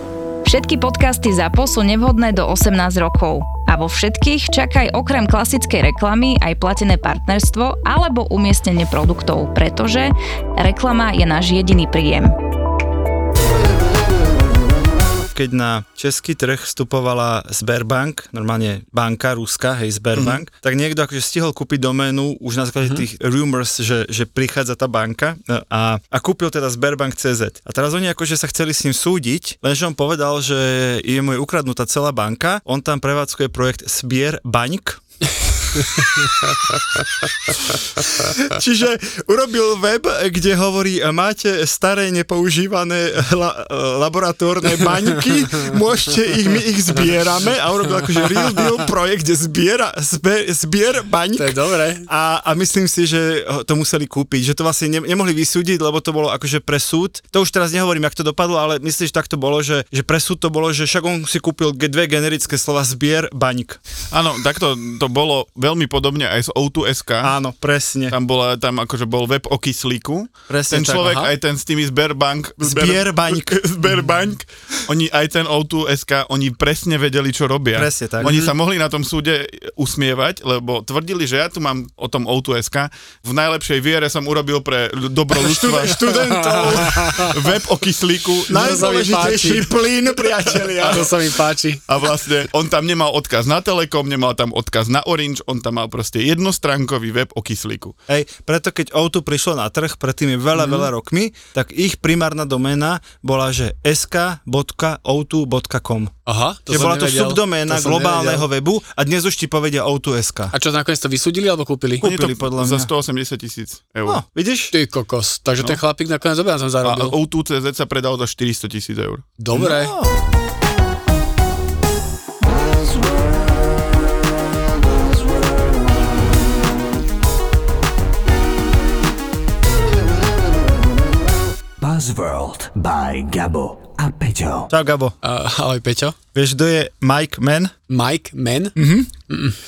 Všetky podcasty ZAPO sú nevhodné do 18 rokov. A vo všetkých čakaj okrem klasickej reklamy aj platené partnerstvo alebo umiestnenie produktov, pretože reklama je náš jediný príjem. keď na český trh vstupovala Sberbank, normálne banka ruska, hej, Sberbank, tak niekto akože stihol kúpiť doménu už na základe tých rumors, že, že prichádza tá banka e, a, a kúpil teda Sberbank CZ. A teraz oni akože sa chceli s ním súdiť, lenže on povedal, že je mu je ukradnutá celá banka, on tam prevádzkuje projekt Sbier Bank, Čiže urobil web, kde hovorí, máte staré nepoužívané la, laboratórne baňky, môžete ich, my ich zbierame a urobil akože real deal projekt, kde zbiera, zbe, zbier baňk. To je dobré. A, a myslím si, že to museli kúpiť, že to vlastne ne, nemohli vysúdiť, lebo to bolo akože pre súd. To už teraz nehovorím, jak to dopadlo, ale myslím, že tak to bolo, že, že pre súd to bolo, že však on si kúpil ge- dve generické slova zbier baňk. Áno, takto to bolo veľmi podobne aj z O2SK. Áno, presne. Tam, bola, tam akože bol web o kyslíku. Presne ten tak, človek, aha. aj ten s tými Sberbank. Sberbank. Sberbank. Oni aj ten O2SK, oni presne vedeli, čo robia. Presne tak. Mhm. Oni sa mohli na tom súde usmievať, lebo tvrdili, že ja tu mám o tom O2SK. V najlepšej viere som urobil pre ľu- dobro ľudstva Študentov. web o kyslíku. Najdôležitejší plyn, priatelia. To sa mi páči. A vlastne on tam nemal odkaz na Telekom, nemal tam odkaz na Orange, on tam mal proste jednostránkový web o kyslíku. Hej, preto keď O2 prišlo na trh, predtým je veľa, Mhm. mm. veľa rokmi, tak ich primárna doména bola, že sk.o2.com. Aha, to Že som bola to nevedel. subdoména som globálneho nevedel. webu a dnes už ti povedia O2.sk. A čo, nakoniec to vysúdili alebo kúpili? Kúpili. Oni to podľa Za mňa. 180 tisíc No, eur. vidíš? Ty kokos, takže No. ten chlapík nakoniec dobre na tom A zarobil. O2CZ sa predal za 400 tisíc eur. Dobre. No. Buzzworld by Gabo a Peťo. Čau, Gabo. A, ahoj Peťo. Vieš, kto je Mike Mann? Mike, men? Mhm.